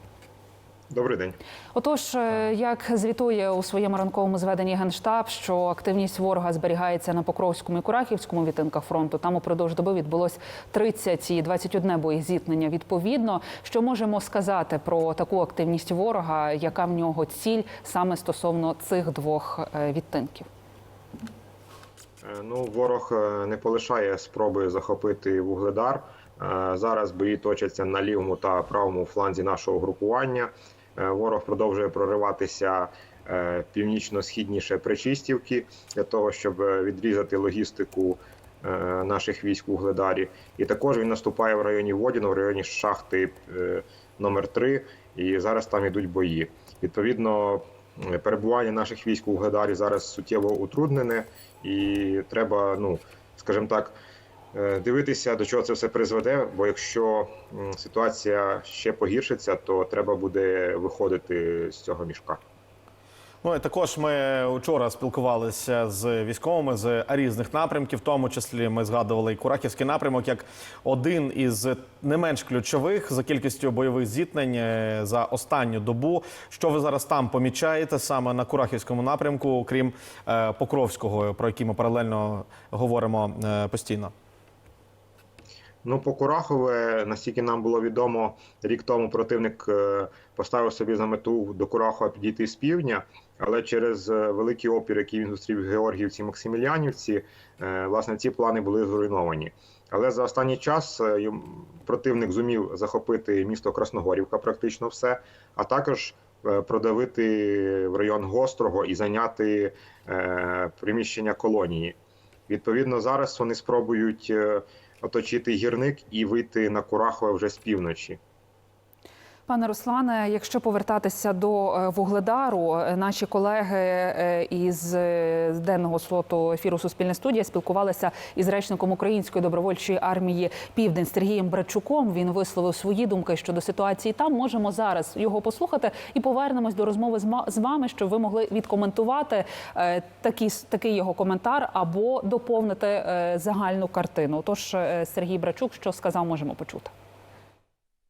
Добрий день. Отож, е, як звітує у своєму ранковому зведенні генштаб, що активність ворога зберігається на Покровському і Курахівському відтинках фронту. Там упродовж доби відбулось 30 і 21 боєзіткнення. Відповідно, що можемо сказати про таку активність ворога, яка в нього ціль саме стосовно цих двох е, відтинків? Е, Ну, ворог не полишає спроби захопити вугледар. Зараз бої точаться на лівому та правому фланзі нашого групування. Е, Ворог продовжує прориватися е, північно-східніше Причистівки для того, щоб е, відрізати логістику наших військ у Вугледарі. І також він наступає в районі Водіно, в районі шахти номер 3 і зараз там йдуть бої. Відповідно, перебування наших військ у Вугледарі зараз суттєво утруднене, і треба, ну скажімо так, дивитися, до чого це все призведе. Бо якщо ситуація ще погіршиться, то треба буде виходити з цього мішка. Ну і також ми вчора спілкувалися з військовими з різних напрямків, в тому числі ми згадували і Курахівський напрямок як один із не менш ключових за кількістю бойових зіткнень е, за останню добу. Що ви зараз там помічаєте саме на Курахівському напрямку, крім е, Покровського, про який ми паралельно говоримо е, постійно? Ну, по Курахове, наскільки нам було відомо, рік тому противник е, поставив собі за мету до Курахова підійти з півдня, але через е, великий опір, який він зустрів в Георгіївці Максимілянівці, е, власне, ці плани були зруйновані. Але за останній час противник зумів захопити місто Красногорівка, практично все, а також продавити в район Гострого і зайняти приміщення колонії. Відповідно, зараз вони спробують оточити гірник і вийти на Курахове вже з півночі. Пане Руслане, якщо повертатися до е, Вугледару, е, наші колеги е, із денного слоту ефіру Суспільне студія спілкувалися із речником Української добровольчої армії Південь Сергієм Брачуком. Він висловив свої думки щодо ситуації. Там можемо зараз його послухати і повернемось до розмови з вами, щоб ви могли відкоментувати такий, такий його коментар або доповнити загальну картину. Тож Сергій Брачук, що сказав, можемо почути.